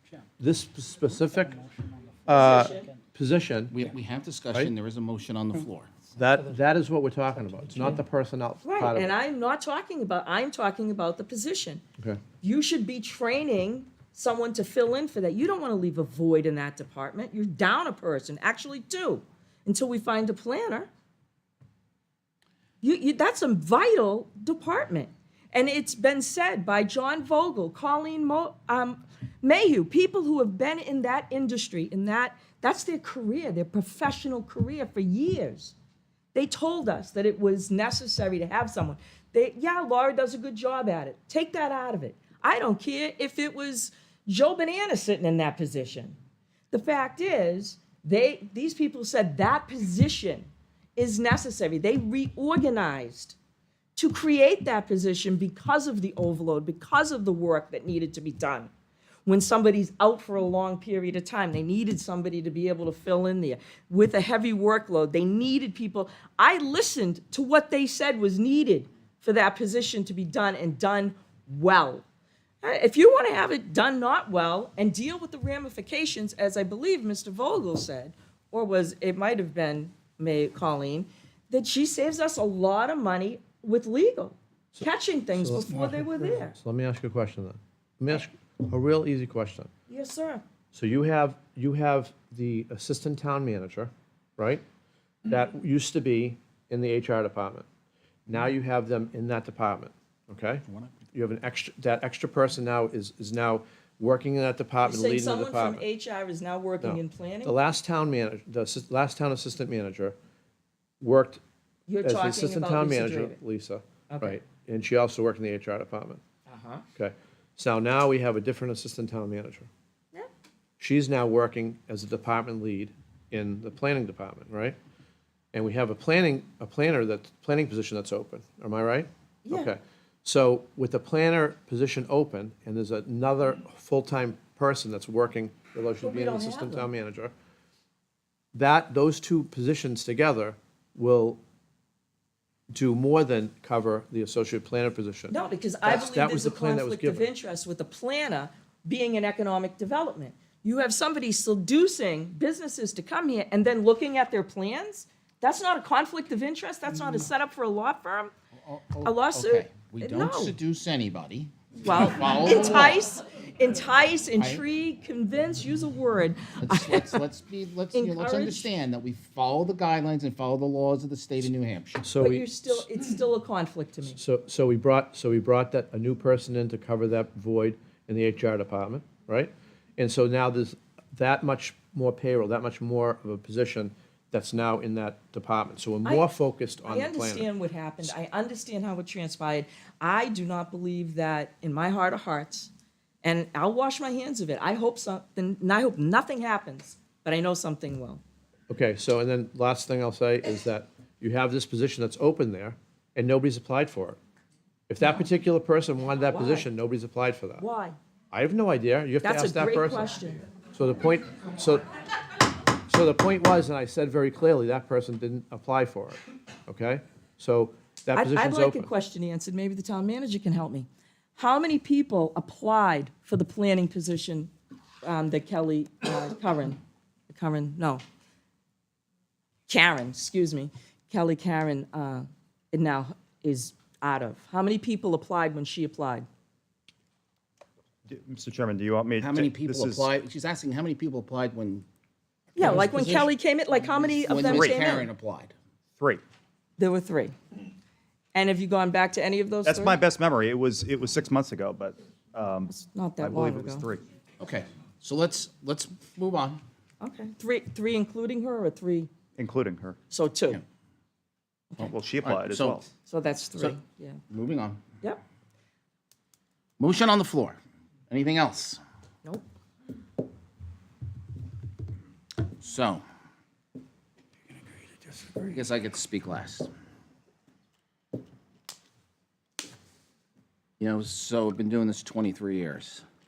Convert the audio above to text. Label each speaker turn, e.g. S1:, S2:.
S1: this specific uh,
S2: Position.
S1: position,
S3: We, we have discussion, there is a motion on the floor.
S1: that, that is what we're talking about. It's not the personnel part of
S2: Right,
S1: it.
S2: and I'm not talking about, I'm talking about the position.
S1: Okay.
S2: You should be training someone to fill in for that. You don't want to leave a void in that department. You're down a person, actually two, until we find a planner. You, you, that's a vital department. And it's been said by John Vogel, Colleen Mo, um, Mayhew, people who have been in that industry, in that, that's their career, their professional career for years. They told us that it was necessary to have someone. They, yeah, Laura does a good job at it. Take that out of it. I don't care if it was Joe Banana sitting in that position. The fact is, they these people said that position is necessary. They reorganized to create that position because of the overload, because of the work that needed to be done. When somebody's out for a long period of time, they needed somebody to be able to fill in there with a heavy workload. They needed people. I listened to what they said was needed for that position to be done and done well. Uh, If you want to have it done not well and deal with the ramifications, as I believe Mr. Vogel said, or was it might have been May Colleen, that she saves us a lot of money with legal, catching things before they were there.
S1: So let me ask you a question then. Let me ask you a real easy question.
S2: Yes, sir.
S1: So you have, you have the assistant town manager, right?
S2: Mm-hmm.
S1: That used to be in the HR department. Now you have them in that department, okay? You have an extra, that extra person now is, is now working in that
S2: You
S1: department,
S2: say
S1: leading the
S2: someone from
S1: department.
S2: HR is now working
S1: No.
S2: in planning?
S1: The last town manager, the assist- last town assistant manager worked
S2: You're
S1: as the
S2: talking
S1: assistant
S2: about
S1: town
S2: Lisa
S1: manager,
S2: Draven.
S1: Lisa,
S2: Okay.
S1: right? And she also worked in the HR department,
S2: Uh-huh.
S1: okay? So now we have a different assistant town manager.
S2: Yeah.
S1: She's now working as a department lead in the planning department, right? And we have a planning, a planner that, planning position that's open, am I right?
S2: Yeah.
S1: Okay. So with the planner position open, and there's another full-time person that's working, in relation
S2: But
S1: to
S2: we
S1: being an
S2: don't have
S1: assistant
S2: them.
S1: town manager, that, those two positions together will do more than cover the associate planner position.
S2: No, because I
S1: That's-
S2: believe
S1: that
S2: there's
S1: was
S2: a
S1: the plan that was
S2: conflict of
S1: given.
S2: interest with the planner being in economic development. You have somebody seducing businesses to come here and then looking at their plans? That's not a conflict of interest? That's
S3: Mm.
S2: not a setup for a law firm? A lawsuit?
S3: Oh, Okay, We
S2: Uh, No.
S3: don't seduce anybody.
S2: Well,
S3: Follow the law.
S2: entice, entice, intrigue, convince, use a word.
S3: Let's, let's, let's be, let's, you know, let's
S2: Encourage-
S3: understand that we follow the guidelines and follow the laws of the state of New Hampshire.
S1: So
S2: But
S1: we.
S2: you're still, it's still a conflict to me.
S1: So, so we brought, so we brought that, a new person in to cover that void in the HR department, right? And so now there's that much more payroll, that much more of a position that's now in that department. So we're more focused on
S2: I
S1: the planner.
S2: understand what happened. I understand how it transpired. I do not believe that in my heart of hearts, and I'll wash my hands of it. I hope something, and I hope nothing happens, but I know something will.
S1: Okay, so, and then last thing I'll say is that you have this position that's open there and nobody's applied for it. If that particular person wanted that
S2: Why?
S1: position, nobody's applied for that.
S2: Why?
S1: I have no idea. You have to
S2: That's a
S1: ask that
S2: great
S1: person.
S2: question.
S1: So the point, so, so the point was, and I said very clearly, that person didn't apply for it, okay? So that
S2: I'd, I'd
S1: position's
S2: like a
S1: open.
S2: question answered. Maybe the town manager can help me. How many people applied for the planning position um, that Kelly uh, Curran, Curran, no, Karen, excuse me, Kelly Karen uh, now is out of? How many people applied when she applied?
S4: Mr. Chairman, do you want me?
S3: How
S4: to-
S3: many
S4: this
S3: people
S4: is-
S3: applied, she's asking how many people applied when,
S2: Yeah, like when
S3: position-
S2: Kelly came in, like how many of
S3: when
S2: them
S3: Ms.
S2: came
S3: Karen
S2: in?
S3: applied.
S4: Three.
S2: There were three. And have you gone back to any of those
S4: That's
S2: three?
S4: my best memory. It was, it was six months ago, but um,
S2: Not
S4: I
S2: that long
S4: believe
S2: ago.
S4: it was three.
S3: Okay, so let's, let's move on.
S2: Okay, three, three including her or three,
S4: Including her.
S2: so two.
S4: Well, she
S3: All right,
S4: applied as
S3: so-
S4: well.
S2: So that's three,
S3: So-
S2: yeah.
S3: Moving on.
S2: Yep,
S3: Motion on the floor. Anything else?
S2: nope.
S3: So. I guess I get to speak last. You know, so I've been doing this 23 years.